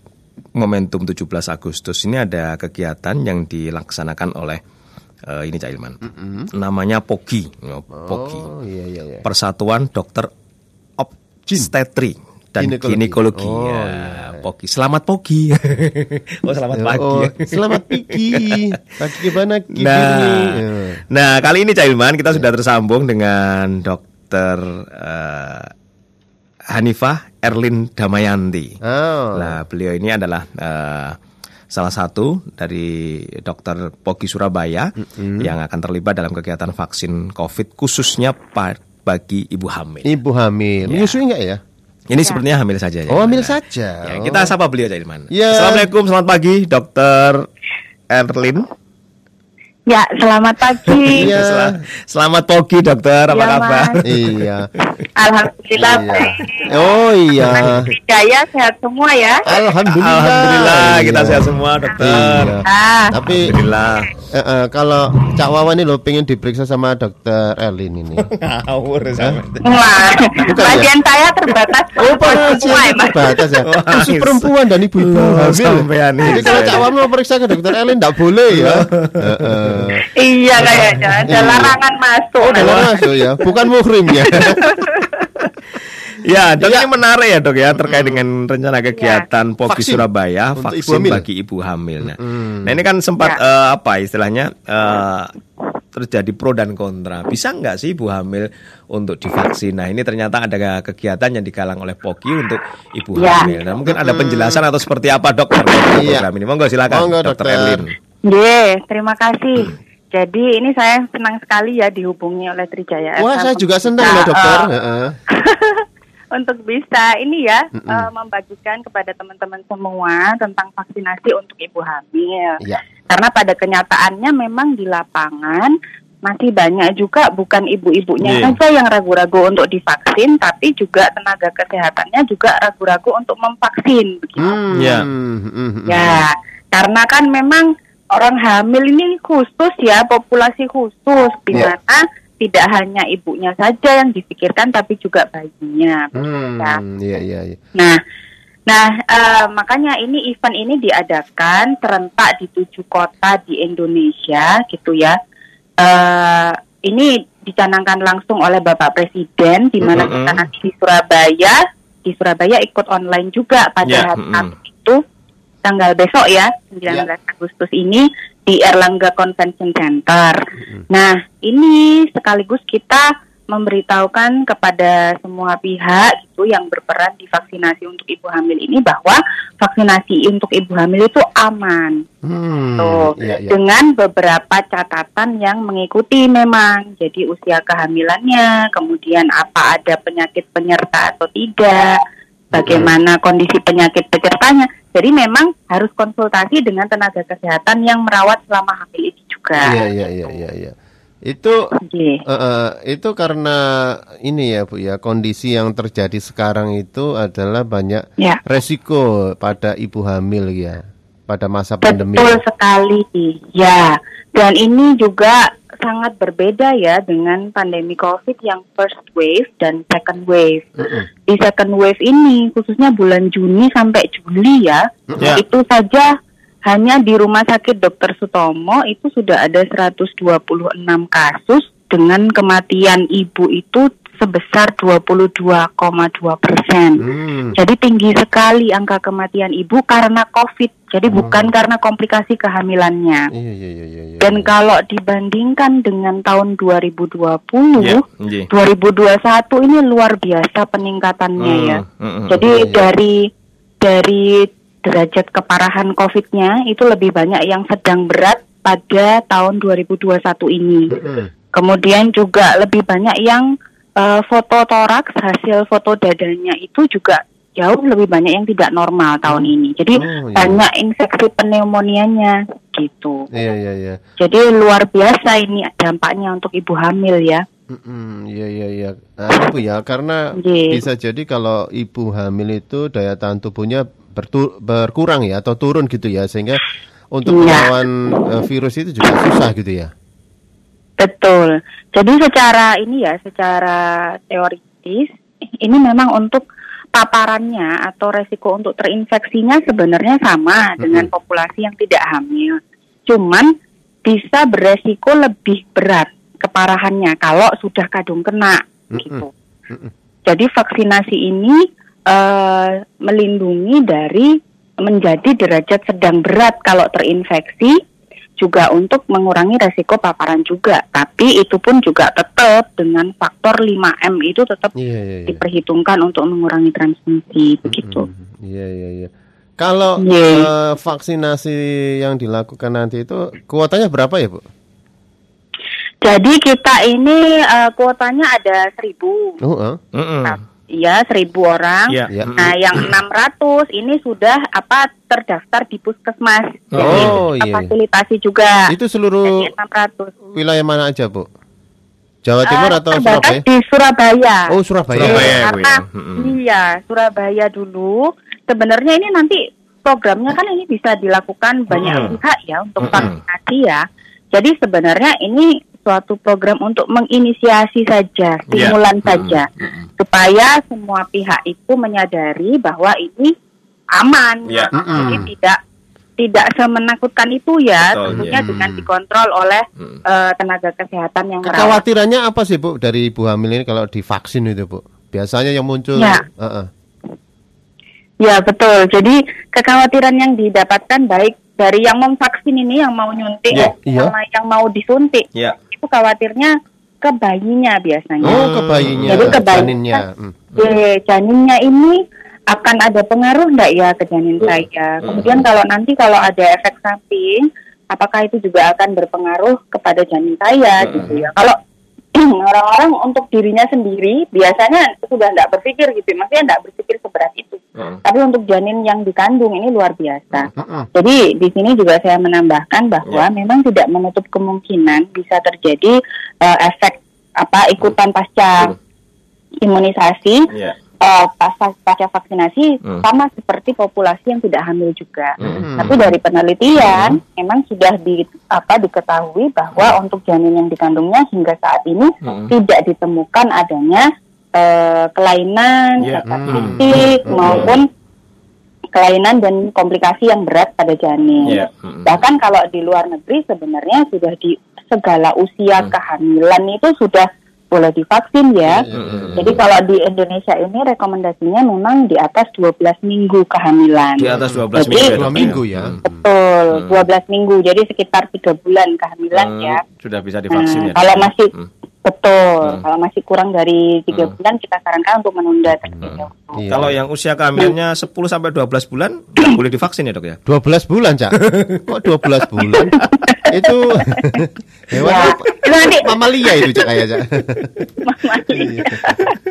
momentum 17 Agustus ini ada kegiatan yang dilaksanakan oleh eh, ini Cak Ilman. Namanya POGI. Oh, POGI. Oh, iya iya iya. Persatuan Dokter Obstetri dan Ginekologi. Ginekologi. Oh, Ya, POGI. Selamat POGI. oh, selamat pagi. Oh, selamat pagi. Pagi gimana? Gini. Nah, Ya. nah kali ini Cak Ilman kita sudah tersambung dengan Dokter eh, Hanifah Erlin Damayanti. Oh. Nah, beliau ini adalah eh, salah satu dari dokter Pogi Surabaya yang akan terlibat dalam kegiatan vaksin COVID khususnya bagi ibu hamil. Ibu hamil. Ya. Menyusui enggak ya? Ini sepertinya hamil saja. Oh, Cak hamil saja. Ya, Oh. kita sapa beliau Cak Ilman. Ya. Assalamualaikum, selamat pagi, Dokter Erlin. Ya, selamat pagi. Iya. Sel- Selamat pagi, Dokter. Apa Iya, kabar? Mas. Iya. Alhamdulillah. Iya. Oh iya. Hidayah sehat semua ya. Alhamdulillah. Alhamdulillah kita Iya. sehat semua, Dokter. Iya. Ah, Tapi Alhamdulillah. eh, eh, kalau Cak Wawan ini lo pengen diperiksa sama dokter Erlin ini. Ngawur sama. wah, Bukan ya? pasien saya terbatas Oh, pasien ya, terbatas ya. Khusus perempuan dan ibu-ibu hamil. Jadi kalau Cak Wawan mau periksa ke dokter Erlin enggak boleh ya. Heeh. Iya kayaknya ada Iya. larangan masuk. Oh, dalam masuk ya. Bukan muhrim ya. Ya, dok Iya. ini menarik ya dok ya terkait dengan rencana kegiatan POGI Vaksin Surabaya untuk ibu vaksin hamil. bagi ibu hamil. Nah, nah ini kan sempat Ya. eh, apa istilahnya eh, terjadi pro dan kontra. Bisa nggak sih ibu hamil untuk divaksin? Nah ini ternyata ada kegiatan yang digalang oleh POGI untuk ibu Ya. hamil. Nah mungkin ada penjelasan atau seperti apa dok terkait Iya. program ini? Monggo silakan, Monggo, dokter dokter. Elin. Ye, terima kasih. Jadi ini saya senang sekali ya dihubungi oleh Trijaya Wah, saya juga senang bisa, loh dokter. eh, Heeh. untuk bisa ini ya eh, membagikan kepada teman-teman semua tentang vaksinasi untuk ibu hamil. Iya. Karena pada kenyataannya memang di lapangan masih banyak juga bukan ibu-ibunya Iya. saja yang ragu-ragu untuk divaksin, tapi juga tenaga kesehatannya juga ragu-ragu untuk memvaksin. Begitu. Hmm, hmm. Ya, karena kan memang orang hamil ini khusus ya, populasi khusus di Ya. mana tidak hanya ibunya saja yang dipikirkan, tapi juga bayinya. Hmm, Ya. iya iya iya. Nah, nah eh, makanya ini event ini diadakan serentak di tujuh kota di Indonesia, gitu ya. Eh, ini dicanangkan langsung oleh Bapak Presiden, di mana Mm-mm. kita nanti di Surabaya, di Surabaya ikut online juga pada Ya, hari. Sabtu itu tanggal besok ya, 19 Agustus ini di Erlangga Convention Center. Nah, ini sekaligus kita memberitahukan kepada semua pihak gitu yang berperan di vaksinasi untuk ibu hamil ini bahwa vaksinasi untuk ibu hamil itu aman. Hmm, Tuh, iya iya. dengan beberapa catatan yang mengikuti memang. Jadi usia kehamilannya, kemudian apa ada penyakit penyerta atau tidak, bagaimana kondisi penyakit penyertanya. Jadi memang harus konsultasi dengan tenaga kesehatan yang merawat selama hamil itu juga. Iya iya iya iya iya. Itu Oke. eh, eh, itu karena ini ya Bu ya kondisi yang terjadi sekarang itu adalah banyak Ya. resiko pada ibu hamil ya pada masa pandemi. Betul sekali, ya. Dan ini juga sangat berbeda ya dengan pandemi COVID yang first wave dan second wave. Mm-mm. Di second wave ini, khususnya bulan Juni sampai Juli ya, Ya. itu saja hanya di Rumah Sakit Dr. Sutomo itu sudah ada 126 kasus dengan kematian ibu itu sebesar 22,2 persen. Hmm. Jadi tinggi sekali angka kematian ibu karena COVID. Jadi bukan karena komplikasi kehamilannya. Iya iya iya iya. iya. Dan kalau dibandingkan dengan tahun 2020, Ya, nggih. 2021 ini luar biasa peningkatannya Hmm, ya. hmm, hmm. Jadi Iya, iya. dari dari derajat keparahan COVID-nya itu lebih banyak yang sedang berat pada tahun 2021 ini. Mm-mm. Kemudian juga lebih banyak yang eh, foto toraks, hasil foto dadanya itu juga jauh lebih banyak yang tidak normal tahun ini. Jadi Oh, iya. banyak infeksi pneumonianya gitu. Iya iya iya. Jadi luar biasa ini dampaknya untuk ibu hamil ya. Mm-mm, Iya iya iya. Nah, Bu ya karena Iya. bisa jadi kalau ibu hamil itu daya tahan tubuhnya bertu- berkurang ya atau turun gitu ya sehingga untuk Iya. melawan eh, virus itu juga susah gitu ya. Betul. Jadi secara ini ya, secara teoritis ini memang untuk paparannya atau resiko untuk terinfeksinya sebenarnya sama dengan populasi yang tidak hamil. Cuman bisa beresiko lebih berat keparahannya kalau sudah kadung kena gitu. Mm-mm. Jadi vaksinasi ini eh, melindungi dari menjadi derajat sedang berat kalau terinfeksi juga untuk mengurangi resiko paparan juga. Tapi itu pun juga tetap dengan faktor 5M itu tetap Iya iya iya. diperhitungkan untuk mengurangi transmisi begitu. Mm, Iya iya iya. Kalau Iya. eh, vaksinasi yang dilakukan nanti itu kuotanya berapa ya, Bu? Jadi kita ini eh, kuotanya ada 1000. Oh, ah. Mm-mm. Iya, 1000 orang. Iya. Ya. Nah, yang 600 ini sudah apa terdaftar di puskesmas. Oh, Jadi iya, iya. fasilitasi juga. Itu seluruh Jadi 600. wilayah mana aja, Bu? Jawa Timur Eh, atau Surabaya? di Surabaya. Oh, Surabaya. Surabaya. Iya, karena ya. Iya Surabaya dulu. Sebenarnya ini nanti programnya kan ini bisa dilakukan banyak Mm-mm. pihak ya untuk vaksinasi ya. Jadi sebenarnya ini suatu program untuk menginisiasi saja, Iya. stimulan Mm-mm. saja, Mm-mm. supaya semua pihak itu menyadari bahwa ini aman, Iya. jadi Mm-mm. tidak tidak semenakutkan itu ya, Betul, tentunya iya. dengan Mm. dikontrol oleh Mm. eh, tenaga kesehatan yang merawat. Kekhawatirannya apa sih, Bu, dari ibu hamil ini kalau divaksin itu, Bu? Biasanya yang muncul Ya. Heeh. Ya betul. Jadi kekhawatiran yang didapatkan baik dari yang mau vaksin ini, yang mau nyuntik, Iya, iya. sama yang mau disuntik, Iya. Itu khawatirnya ke bayinya biasanya. Oh, ke bayinya, Jadi ke bayi- janinnya. Hmm. Eh, janinnya ini akan ada pengaruh enggak ya ke janin Hmm. saya? Kemudian kalau nanti kalau ada efek samping, apakah itu juga akan berpengaruh kepada janin saya Hmm. gitu ya? Kalau orang-orang untuk dirinya sendiri biasanya sudah enggak berpikir gitu, maksudnya enggak berpikir seberat itu. Mm. Tapi untuk janin yang dikandung ini luar biasa. Mm-mm. Jadi di sini juga saya menambahkan bahwa Ya. memang tidak menutup kemungkinan bisa terjadi eh, efek apa ikutan pasca imunisasi Iya. Eh, pasca pasca vaksinasi Hmm. sama seperti populasi yang tidak hamil juga. Mm. Tapi dari penelitian memang sudah di apa diketahui bahwa untuk janin yang dikandungnya hingga saat ini Mm. tidak ditemukan adanya eh, kelainan Ya. hepatitis Hmm. maupun kelainan dan komplikasi yang berat pada janin. Iya. Mm. Bahkan kalau di luar negeri sebenarnya sudah di segala usia Hmm. kehamilan itu sudah boleh divaksin ya. Mm. Jadi kalau di Indonesia ini rekomendasinya memang di atas 12 minggu kehamilan. Di atas 12 Jadi- minggu. ya, Dua dok, minggu ya. ya. Mm. Betul, Hmm. 12 minggu. Jadi sekitar tiga bulan kehamilan Mm. ya. Sudah bisa divaksin Nah, ya. kalau dok? masih Mm. Betul, Hmm. kalau masih kurang dari tiga Hmm. bulan kita sarankan untuk menunda terlebih dahulu. Iya. Kalau yang usia kehamilannya 10 sampai 12 bulan nggak boleh divaksin ya, Dok ya? 12 bulan, Cak. Kok 12 bulan? itu hewan Ya, apa? itu nanti Mamalia itu, Cak, kayak, Cak. Mama, Iya.